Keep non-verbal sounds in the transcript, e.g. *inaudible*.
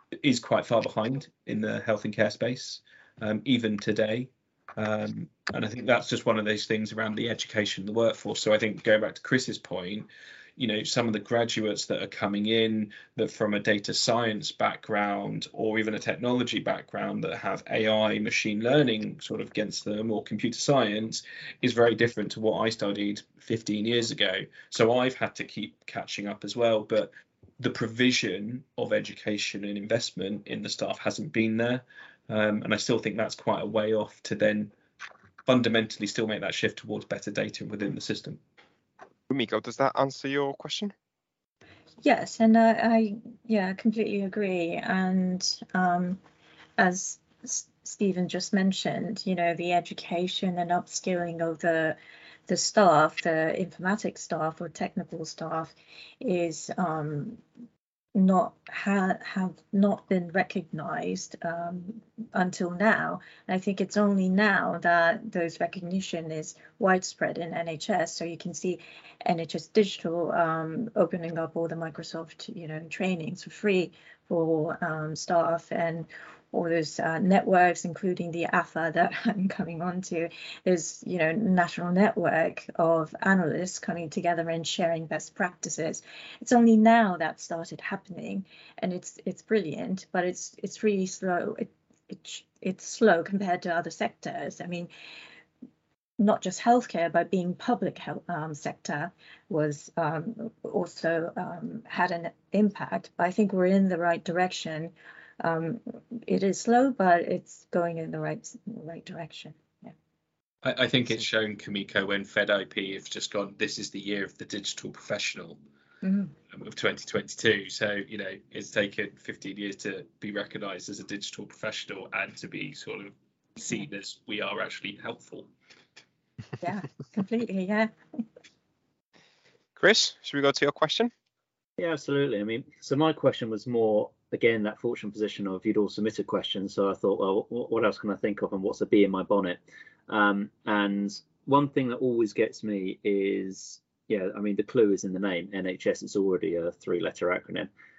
is quite far behind in the health and care space, um, even today. Um, and I think that's just one of those things around the education, the workforce. So I think going back to Chris's point, you know some of the graduates that are coming in that from a data science background or even a technology background that have AI machine learning sort of against them or computer science is very different to what I studied 15 years ago so I've had to keep catching up as well but the provision of education and investment in the staff hasn't been there um, and I still think that's quite a way off to then fundamentally still make that shift towards better data within the system. Rumiko, does that answer your question? Yes, and I, I yeah, completely agree. And um, as Stephen just mentioned, you know, the education and upskilling of the the staff, the informatics staff or technical staff, is um, not ha- have not been recognized um, until now. And I think it's only now that those recognition is widespread in NHS. So you can see NHS Digital um, opening up all the Microsoft, you know, trainings for free for um, staff and all those uh, networks, including the AphA that *laughs* I'm coming on to, is you know national network of analysts coming together and sharing best practices. It's only now that started happening, and it's it's brilliant, but it's it's really slow. It, it it's slow compared to other sectors. I mean, not just healthcare, but being public health um, sector was um, also um, had an impact. But I think we're in the right direction um, it is slow, but it's going in the right right direction. Yeah. I, I think it's shown Rumiko when FedIP have just gone. This is the year of the digital professional. Mm-hmm. Of 2022, so you know it's taken 15 years to be recognised as a digital professional and to be sort of seen as we are actually helpful. Yeah, completely. Yeah. Chris, should we go to your question? Yeah, absolutely. I mean, so my question was more again that fortunate position of you'd all submitted questions so i thought well what else can i think of and what's a bee in my bonnet? Um, and one thing that always gets me is yeah i mean the clue is in the name nhs it's already a three letter acronym.